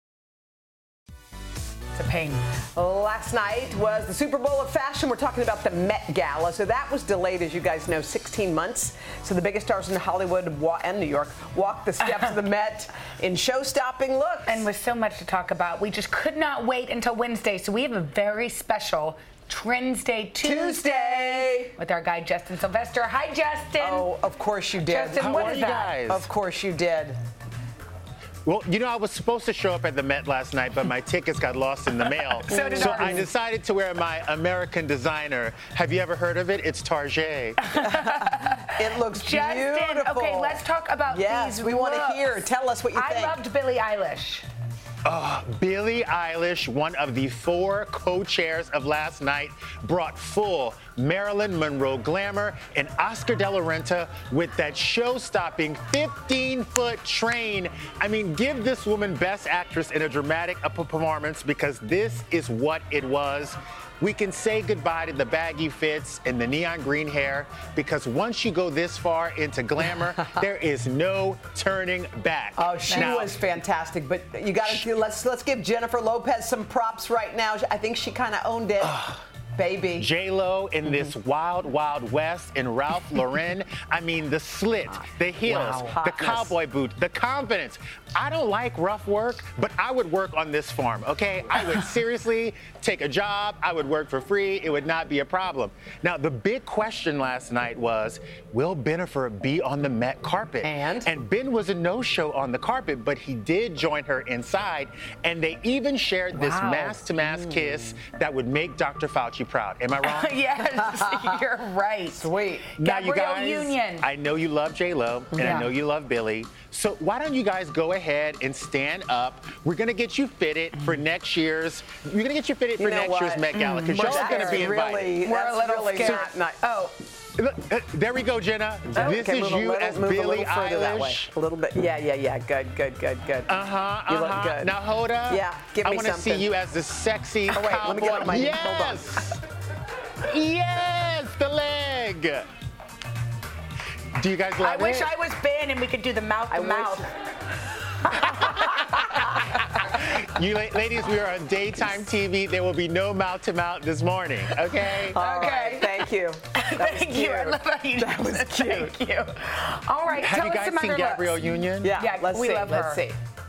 Pain. Last night was the Super Bowl of fashion. We're talking about the Met Gala. So that was delayed, as you guys know, 16 months. So the biggest stars in Hollywood and New York walked the steps of the Met in show-stopping looks. And with so much to talk about, we just could not wait until Wednesday. So we have a very special Trends Day Tuesday, Tuesday. with our guy Justin Sylvester. Hi, Justin. Oh, of course you did. Justin, How what are is you that? guys? Of course you did. Well, you know, I was supposed to show up at the Met last night, but my tickets got lost in the mail. So did so ours. I decided to wear my American designer. Have you ever heard of it? It's Target. It looks Justin, beautiful. okay, let's talk about Yes, these we want to hear. Tell us what you I think. I loved Billie Eilish. Billie Eilish, one of the four co-chairs of last night, brought full Marilyn Monroe glamour and Oscar de la Renta with that show-stopping 15-foot train. I mean, give this woman Best Actress in a dramatic performance because this is what it was. We can say goodbye to the baggy fits and the neon green hair because once you go this far into glamour, there is no turning back. Oh, she Now- was fantastic, but you got to let's let's give Jennifer Lopez some props right now. I think she kind of owned it, baby. J Lo in mm-hmm. this wild, wild west, and Ralph Lauren. I mean, the slit, the heels, Wow. the cowboy boot, the confidence. I don't like rough work, but I would work on this farm, okay? I would seriously take a job. I would work for free. It would not be a problem. Now, the big question last night was, will Bennifer be on the Met carpet? And? And Ben was a no-show on the carpet, but he did join her inside, and they even shared this Wow. mask-to-mask mm. kiss that would make Dr. Fauci proud. Am I wrong? yes, you're right. Sweet. Now, you Gabrielle guys, Union. I know you love J Lo and Yeah. I know you love Billie. So why don't you guys go ahead and stand up? We're gonna get you fitted for next year's. We're gonna get you fitted You for know next what? year's Met Gala because Mm, y'all are gonna be invited. really- We're a little really scared. not- not- Oh, Look, uh, there we go, Jenna. Oh, this okay, is move a you little- as move a Billie further that way. Eilish. A little bit. Yeah, yeah, yeah. Good, good, good, good. Uh huh. You uh-huh. look good. Now, Hoda. Yeah, give me I me wanna see you as the sexy Oh, wait, cowboy. let me get on my- yes. hold yes, the leg. Do you guys love it? I it? wish I was Ben and we could do the mouth to mouth. You la- ladies, we are on daytime TV. There will be no mouth to mouth this morning. Okay. All right, Thank you. That was Thank you. I love how you That just was said cute. Thank you. All right. Have tell you us guys some seen Gabrielle looks. Union? Yeah, Yeah, let's we see. love let's her. see.